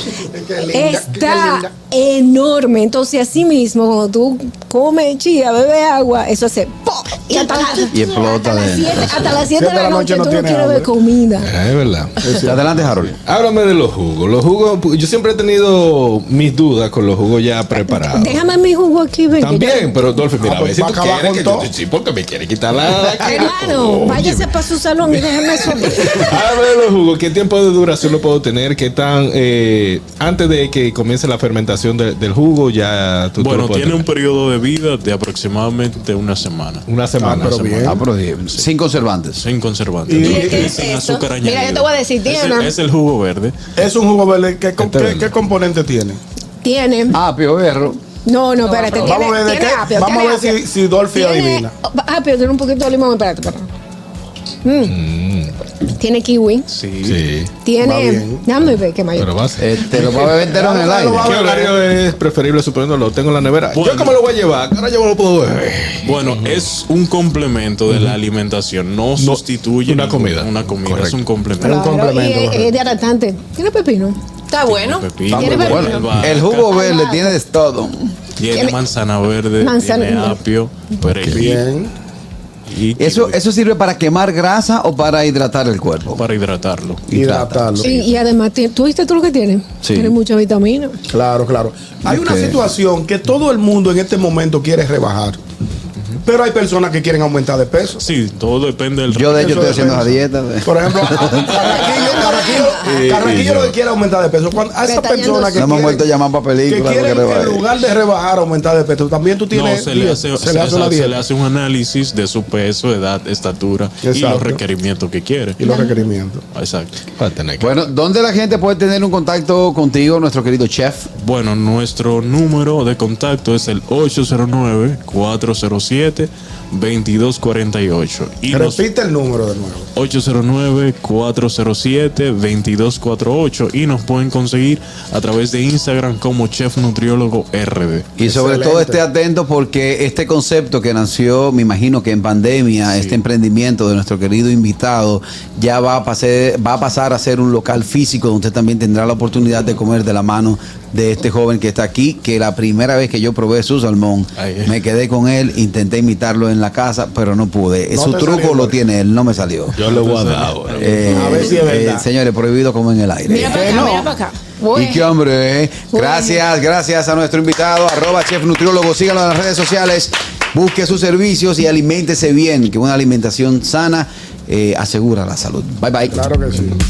Qué linda, qué está linda. enorme. Entonces, así mismo, cuando tú comes chía, bebes agua, eso hace ¡pop! Y hasta, la- Y explota hasta las dentro. 7 hasta las siete de la noche, no tú no tiene quieres ver hambre. comida. Ah, Es verdad. adelante, Harold. Háblame de los jugos. Los jugos, pu- yo siempre he tenido mis dudas con los jugos ya preparados. Déjame mi jugo aquí, ven. que También, pero Dolphy, mira, Ah, a ver pues si va tú a acabar quieres con que yo todo. sí, porque me quiere quitar la. yo- Hermano, váyase para su salón y déjame eso. Háblame de los jugos. ¿Qué tiempo de duración lo puedo tener? ¿Qué tan eh, antes de que comience la fermentación de- del jugo ya tú tú Bueno, lo puedes tiene un tener? periodo de vida de aproximadamente una semana. una semana. pero semana. bien. Ah, pero bien. Sin conservantes. Sin conservantes. ¿Y Sin- qué es sin esto? azúcar Mira, yo te añadido. voy a decir, Es el- Diana. es el jugo verde. Es un jugo verde. ¿Qué, com- Este qué- verde. qué componente tiene? Tiene. Apio, Ah, berro. No, no, espérate. Vamos a Pues tiene- ver, de tiene qué- apio, vamos tiene a ver si- apio. si Dolphy Tiene- adivina. Apio, tiene un poquito de limón, espérate, espérate. Mm. Tiene kiwi. Sí. Sí. Va Tiene. bien. Déjame ver qué mayor. Pero va a ser. Eh, Este, lo va a beber entero en el aire. ¿Qué horario es preferible suponiendo lo tengo en la nevera? Bueno. ¿Yo cómo lo voy a llevar? Ahora yo me lo puedo beber. Bueno, es un complemento de la alimentación. No, sustituye una ningún- comida. Una comida, es Correcto. un complemento. Pero un complemento, y es, correcto. es de hidratante. Tiene pepino. Está bueno. Pepino, Tiene tiene bueno. albahaca, El jugo verde tiene de todo. Tiene tiene- manzana verde, Manzana tiene verde. apio, perejil Bien. y Eso, kiwi eso sirve para quemar grasa o para hidratar el cuerpo. para hidratarlo. Hidratarlo. Y, y además, ti- ¿tú viste tú lo que tiene? Sí. Tiene mucha vitamina. Claro, claro. Hay una Ok. situación que todo el mundo en este momento quiere rebajar. Pero hay personas que quieren aumentar de peso. Sí, todo depende del Yo de hecho Eso estoy haciendo esa depende. dieta. pues. Por ejemplo, a- a- Carraquillo, Carraquillo, Y- Carraquillo y yo. lo que quiere aumentar de peso. Cuando, a esa Detallando persona su- que No me han quiere- vuelto a llamar pa' película, que porque quiere, en rebaje. lugar de rebajar, aumentar de peso. También tú No, tienes. se le, hace, se le hace una se dieta. le hace un análisis de su peso, edad, estatura y Exacto. los requerimientos que quiere. Y los requerimientos. Exacto. Va a tener que- Bueno, ¿dónde la gente puede tener un contacto contigo, nuestro querido chef? Bueno, nuestro número de contacto es el 809-407-2248. Y nos- Repite el número de nuevo. 809-407-2248 y nos pueden conseguir a través de Instagram como Chef Nutriólogo RD. Y sobre Excelente. todo esté atento porque este concepto que nació, me imagino que en pandemia, este emprendimiento de nuestro querido invitado, ya va a, pase- va a pasar a ser un local físico donde usted también tendrá la oportunidad de comer de la mano de este joven que está aquí, que la primera vez que yo probé su salmón, Ay, eh. me quedé con él, intenté imitarlo en la casa, pero no pude. No su te truco salió, lo Jorge. tiene él, no me salió. Yo le voy a dar ahora. Eh, A ver si es verdad. señores, prohibido comer en el aire. Mira para Eh, acá, no. mira para acá. Y qué hombre, ¿eh? Gracias, gracias a nuestro invitado, arroba chef nutriólogo. Síganlo en las redes sociales, busque sus servicios y aliméntese bien, que una alimentación sana eh, asegura la salud. Bye bye. Claro que sí.